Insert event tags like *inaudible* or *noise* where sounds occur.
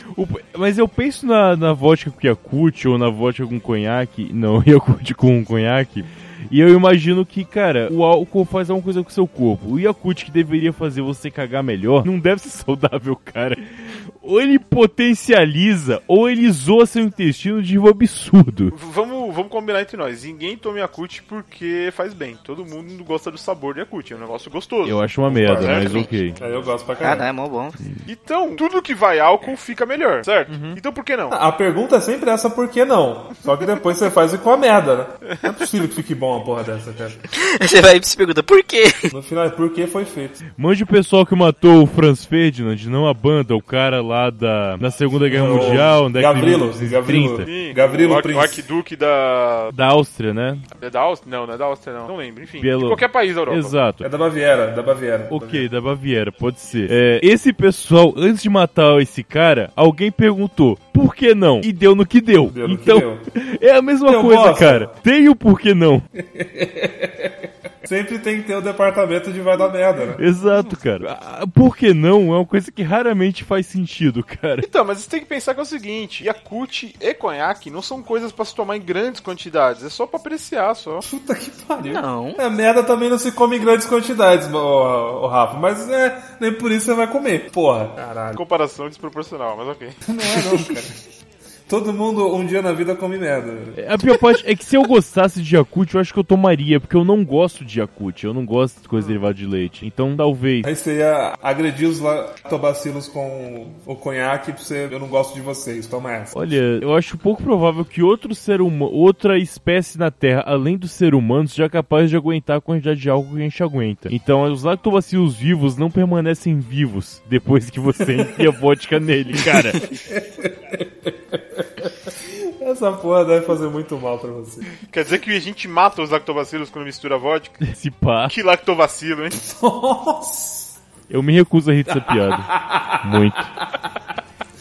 O- mas eu penso na, na vodka com Yakut ou na vodka com conhaque. Não, *laughs* Yakut com conhaque. E eu imagino que, cara, o álcool faz alguma coisa com o seu corpo. O Yakut que deveria fazer você cagar melhor, não deve ser *laughs* saudável, cara. Ou ele potencializa, ou ele zoa seu intestino de um absurdo. V- vamos, vamos combinar entre nós. Ninguém toma Yakut porque faz bem. Todo mundo gosta do sabor de Yakut, é um negócio gostoso. Eu acho uma merda, mas ok. um Aí eu gosto pra Ah, caralho. não, é mó bom. *laughs* Então, tudo que vai álcool fica melhor, certo? Uhum. Então por que não? A pergunta é sempre essa, por que não? Só que depois você faz com a merda, né? Não é possível que fique bom uma porra dessa, cara. Aí Você vai e se pergunta, *laughs* por quê? No final, é por que foi feito? Mande o pessoal que matou o Franz Ferdinand, não a banda, o cara lá da na Segunda Guerra É O Mundial, é na década de Gavrilo, 1930. Gavrilo. Gavrilo o Ar- o Prince. arquiduque da. Da Áustria, né? É da Áustria? Não, não é da Áustria, não. Não lembro, enfim. Belo- De qualquer país da Europa. Exato. É da Baviera, da Baviera. Ok, da Baviera, pode ser. É, esse pessoal, antes de matar esse cara, alguém perguntou por que não? E deu no que deu. Deu no que então, deu. *laughs* é a mesma Eu coisa, gosto. cara. Tem o por que não. *laughs* Sempre tem que ter o departamento de vai dar merda, né? Exato, cara. Ah, Por que não é uma coisa que raramente faz sentido, *laughs* cara. Então, mas você tem que pensar que é o seguinte: Yakut e conhaque não são coisas pra se tomar em grandes quantidades, é só pra apreciar só. *laughs* Puta que *laughs* pariu. Não. É, A merda também não se come em grandes quantidades, ô, ô, Rafa. Mas é, nem por isso você vai comer. Porra. Caralho. Comparação desproporcional, mas ok. Não é não, cara. Todo mundo um dia na vida come merda. velho. A pior parte é que se eu gostasse de Yakut, eu acho que eu tomaria, porque eu não gosto de Yakut. Eu não gosto de coisa derivada de leite. Então, talvez. Aí você ia agredir os lactobacilos com o conhaque pra você. Eu não gosto de vocês, toma essa. Olha, eu acho pouco provável que outro ser humano, outra espécie na Terra, além do ser humano, seja capaz de aguentar a quantidade de álcool que a gente aguenta. Então, os lactobacilos vivos não permanecem vivos depois que você enfia vodka nele, cara. Essa porra deve fazer muito mal pra você. Quer dizer que a gente mata os lactobacilos quando mistura vodka? Se pá, Que lactobacilo, hein? Nossa! eu me recuso a rir dessa piada. Muito.